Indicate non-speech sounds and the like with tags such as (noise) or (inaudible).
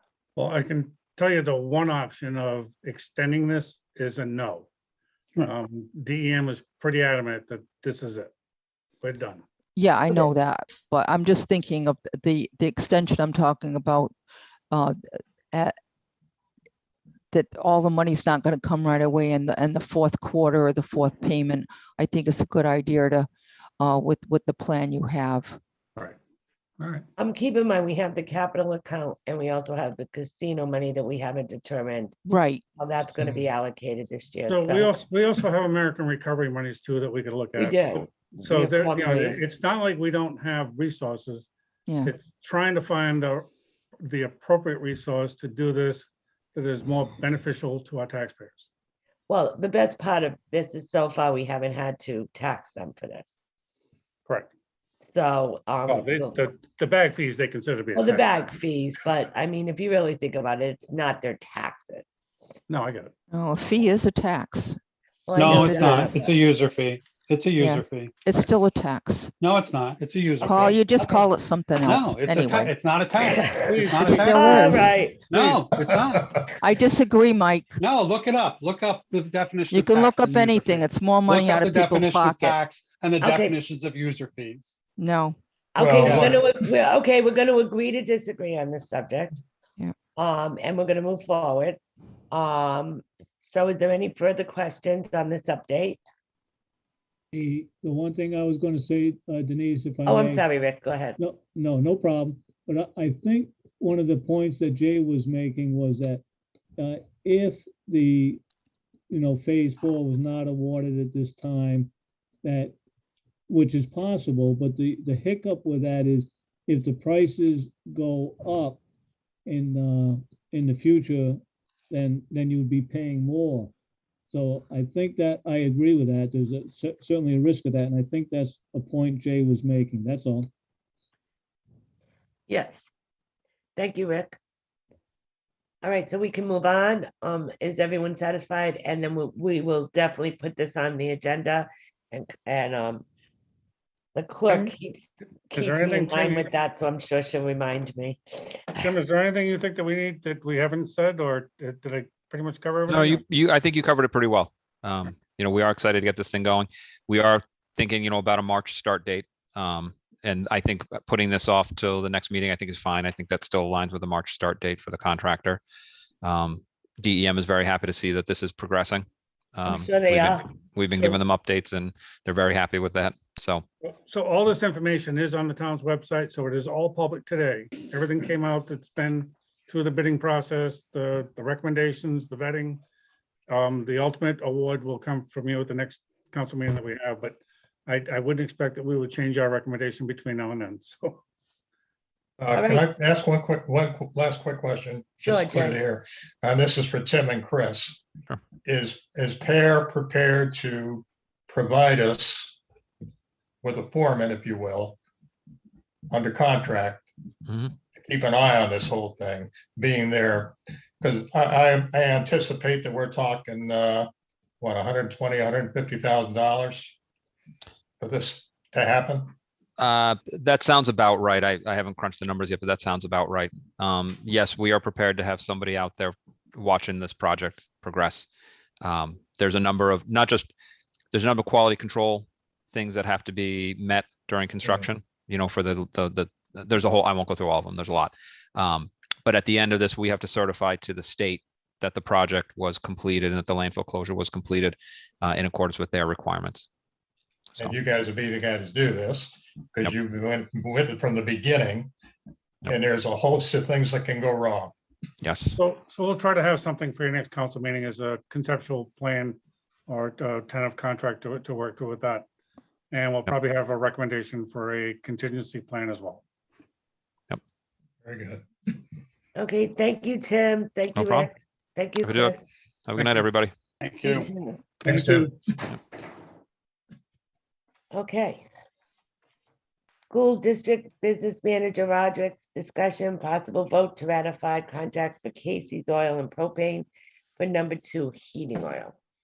Well, I can tell you the one option of extending this is a no. Right. Um, DEM is pretty adamant that this is it. We're done. Yeah, I Okay. know that, but I'm just thinking of the, the extension I'm talking about. uh, at- That all the money's not gonna come right away in the, in the fourth quarter or the fourth payment. I think it's a good idea to, uh, with, with the plan you have. All right. Um, keep in mind, we have the capital account and we also have the casino money that we haven't determined Right, how that's gonna be allocated this year. Mm. So we also, we also have American Recovery monies too that we could look We at. do. We So have there, one you know, million. it's not like we don't have resources. yeah, Hmm. It's trying to find the, the appropriate resource to do this that is more beneficial to our taxpayers. Well, the best part of this is so far, we haven't had to tax them for this. Correct. So, Oh, um, they- we'll- The, the bag fees, they consider to be. a well, the tax. bag fees, but I mean, if you really think about it, it's not their taxes. No, I get it. no, a fee is a tax. Well, I No, know it's it not. is. It's a user fee. It's a Yeah. user fee. It's still a tax. No, it's not. It's a user. fee. Paul, you just okay. call it something No, else it's a, ta- anyway. it's not a tax. It's not It a still tax. All is. right, No, it's not. I disagree, Mike. No, look it up. Look up the definition. You of can tax look and up user anything. fee. It's more Look money up out the of people's definition of pocket. tax And the Okay. definitions of user fees. No, okay, Well, we're gonna, we're- okay, we're gonna agree to disagree on this subject. Yeah. Um, and we're gonna move forward. Um, so is there any further questions on this update? The, the one thing I was gonna say, uh, Denise, if I Oh, I'm Mm. may- sorry, Rick, go ahead. No, no, no problem. But I, I think one of the points that Jay was making was that, uh, if the, you know, phase four was not awarded at this time, that, which is possible, but the, the hiccup with that is if the prices go up in, uh, in the future, then, then you'd be paying more. So I think that, I agree with that. There's a cer- certainly a risk of that, and I think that's a point Jay was making. That's all. Yes. Thank you, Rick. All right, so we can move on. Um, is everyone satisfied? And then we, we will definitely put this on the agenda and, and, um, the clerk keeps, there keeps me in anything, line Tanya? with that, so I'm sure she'll remind me. Jim, is there anything you think that we need that we haven't said or did did I pretty much cover everything? No, you, you, I think you covered it pretty well. Um, you know, we are excited to get this thing going. We are thinking, you know, about a March start date. Um, and I think putting this off till the next meeting, I think is fine. I think that still aligns with the March start date for the contractor. Um, DEM is very happy to see that this is progressing. I'm Um, sure we've they been- are. We've been So- giving them updates and they're very happy with that. So, Oh, So all this information is on the town's website, so it is all public today. Everything came out that's been through the bidding process, the, the recommendations, the vetting. Um, the ultimate award will come from you at the next council meeting that we have, but I, I wouldn't expect that we would change our recommendation between now and then, (laughs) so. Uh, Can I ask one quick, one qu- last quick question? Sure, Just clear Jim. here. And this is for Tim and Chris. Sure. Is, is Pear prepared to provide us with a foreman, if you will, under contract? Mhm. to Keep an eye on this whole thing, being there, because I, I I anticipate that we're talking, uh, what, 120, 150,000 dollars for this to happen? Uh, that sounds about right. I, I haven't crunched the numbers yet, but that sounds about right. Um, yes, we are prepared to have somebody out there watching this project progress. Um, there's a number of, not just, there's a number of quality control things that have to be met during construction, you know, for the, the, the, there's a whole, I won't go through all of them. There's a lot. Um, but at the end of this, we have to certify to the state that the project was completed and that the landfill closure was completed, uh, in accordance with their requirements. So, And you guys would be the guys to do this, Yep. because you've been with it from the beginning. Yep. And there's a host of things that can go wrong. yes. So, so we'll try to have something for your next council meeting as a conceptual plan or uh, tentative contract to, to work through with that. And we'll probably have a recommendation for a contingency plan as well. Very good. Okay, thank you, Tim. Thank No you, problem. Rick. Thank you, Have a good Chris. day. Have a good night, everybody. Thank You you. too. Thanks, Tim. Okay. School District Business Manager Roderick's discussion, possible vote to ratify contract for Casey's Oil and Propane for number two heating oil.